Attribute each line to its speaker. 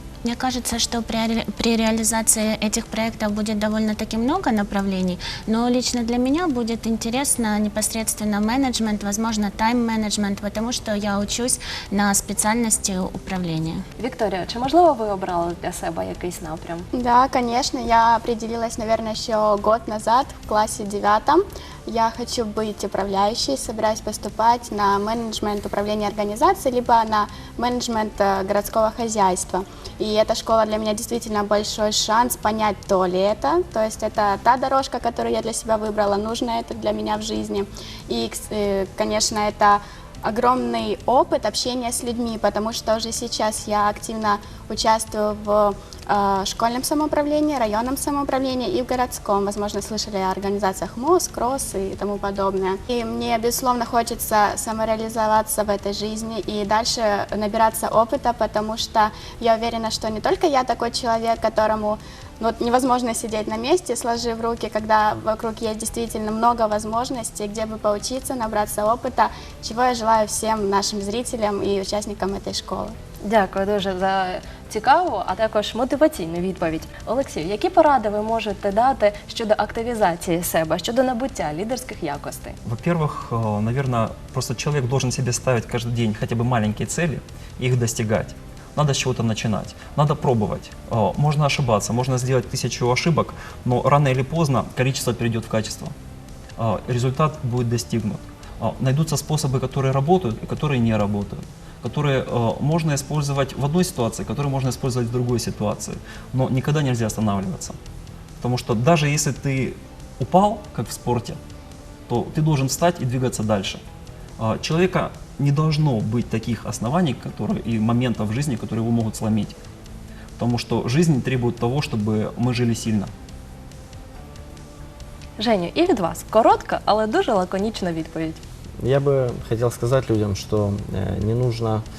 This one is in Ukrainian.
Speaker 1: Мне кажется, что при, при реализации этих проектов будет довольно-таки много направлений, но лично для меня будет интересно непосредственно менеджмент, возможно, тайм-менеджмент, потому что я учусь на специальности управления.
Speaker 2: Вікторія, чи можливо ви обрали для себе якийсь напрям?
Speaker 3: Да, конечно. Я определилась, наверное, еще год назад в классе девятом. Я хочу быть управляющей, собираюсь поступать на менеджмент управления организацией, либо на менеджмент э, городского хозяйства. И И эта школа для меня действительно большой шанс понять то ли это. То есть это та дорожка, которую я для себя выбрала, нужно это для меня в жизни. И, э, конечно, это огромный опыт общения с людьми, потому что уже сейчас я активно участвую в э, школьном самоуправлении, районном самоуправлении и в городском. Возможно, слышали о организациях МОЗ, КРОСС и тому подобное. И мне, безусловно, хочется самореализоваться в этой жизни и дальше набираться опыта, потому что я уверена, что не только я такой человек, которому Ну, вот невозможно сидеть на месте, сложив руки, когда вокруг есть действительно много возможностей, где бы поучиться, набраться опыта, чего я желаю всем нашим зрителям и участникам этой школы.
Speaker 2: Дякую дуже за цікаву, а також мотиваційну відповідь. Олексій, які поради ви можете дати щодо активізації себе, щодо набуття лідерських якостей?
Speaker 4: Во-первых, э, наверное, просто человек должен себе ставить каждый день хотя бы маленькие цели их достигать. Надо с чего-то начинать, надо пробовать. Э, Можно ошибаться, можно сделать тысячу ошибок, но рано или поздно количество перейдет в качество. Э, Результат будет достигнут. Э, Найдутся способы, которые работают и которые не работают которые э, можно использовать в одной ситуации, которые можно использовать в другой ситуации. Но никогда нельзя останавливаться. Потому что даже если ты упал, как в спорте, то ты должен встать и двигаться дальше. А, Человека не должно быть таких оснований которые, и моментов в жизни, которые его могут сломить. Потому что жизнь требует того, чтобы мы жили сильно.
Speaker 2: Женю, и від вас коротко, але дуже лаконічна відповідь.
Speaker 5: Я бы хотел сказать людям, что э, не нужно